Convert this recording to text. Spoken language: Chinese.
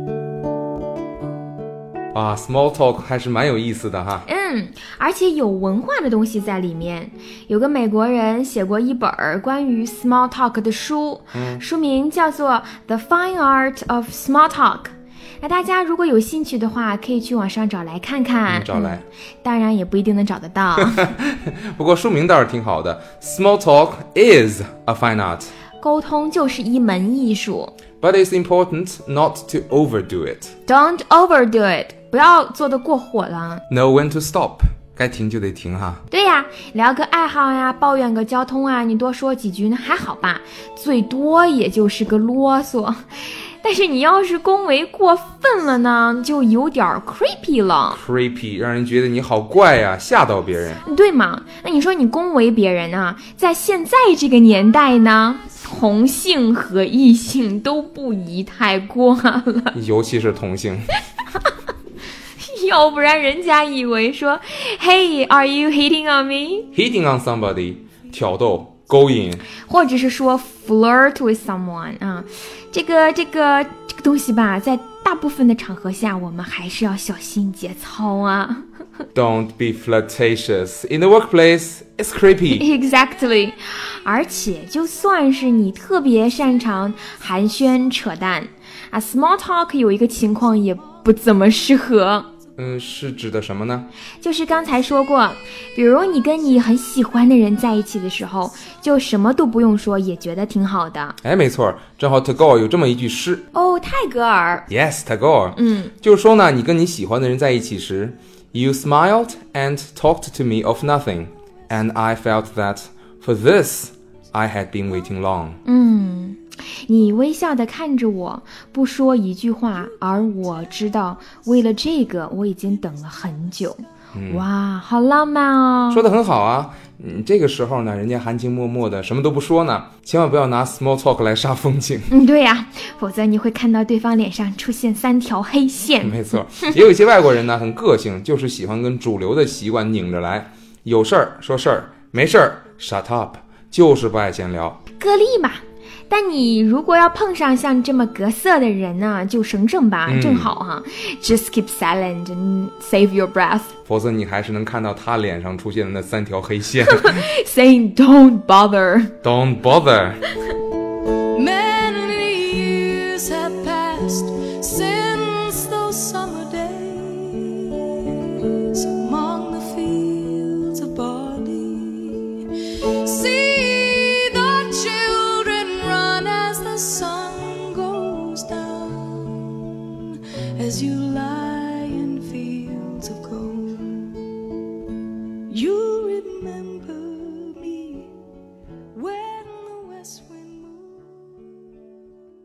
Ah, small talk 还是蛮有意思的哈。嗯，而且有文化的东西在里面。有个美国人写过一本儿关于 small talk 的书，嗯书名叫做《The Fine Art of Small Talk》。那大家如果有兴趣的话，可以去网上找来看看。嗯找来嗯当然也不一定能找得到。 不过书名倒是挺好的，Small talk is a fine art, 沟通就是一门艺术 but it's important not to overdo it. ，Don't overdo it，不要做得过火了。 Know when to stop，该停就得停哈。对呀，聊个爱好呀，抱怨个交通啊，你多说几句那还好吧，最多也就是个啰嗦。但是你要是恭维过分了呢，就有点儿 creepy 了， Creepy，让人觉得你好怪呀、吓到别人。对吗？那你说你恭维别人啊，在现在这个年代呢，同性和异性都不宜太过了， 尤其是同性。要不然人家以为说，Hey，are you hitting on me？ Hitting on somebody，挑逗、勾引，或者是说 flirt with someone 啊，这个这个这个东西吧，在大部分的场合下，我们还是要小心节操啊。 Don't be flirtatious. In the workplace, it's creepy. Exactly，而且就算是你特别擅长寒暄扯淡啊，small talk 有一个情况也不怎么适合。嗯，是指的什么呢？就是刚才说过，比如你跟你很喜欢的人在一起的时候，就什么都不用说，也觉得挺好的。哎，没错，正好 Tagore 有这么一句诗哦，泰戈尔， ，Yes, Tagore，嗯，就是说呢，你跟你喜欢的人在一起时，You smiled and talked to me of nothing, and I felt that for this I had been waiting long. 嗯你微笑地看着我，不说一句话，而我知道，为了这个我已经等了很久。哇，好浪漫哦！嗯说的很好啊，嗯，这个时候呢，人家含情脉脉的，什么都不说呢，千万不要拿 small talk 来煞风景。嗯，对呀、否则你会看到对方脸上出现三条黑线。 没错，也有一些外国人呢，很个性，就是喜欢跟主流的习惯拧着来，有事儿说事儿，没事儿 shut up，就是不爱闲聊。个例嘛，但你如果要碰上像这么格色的人呢、就省省吧，嗯正好哈、Just keep silent and save your breath, 否则你还是能看到他脸上出现的那三条黑线。 saying don't bother。 Don't bother。 Many years have passed since those summer days among the fields of barley. See the children run as the sun goes down, as you lie in fields of gold.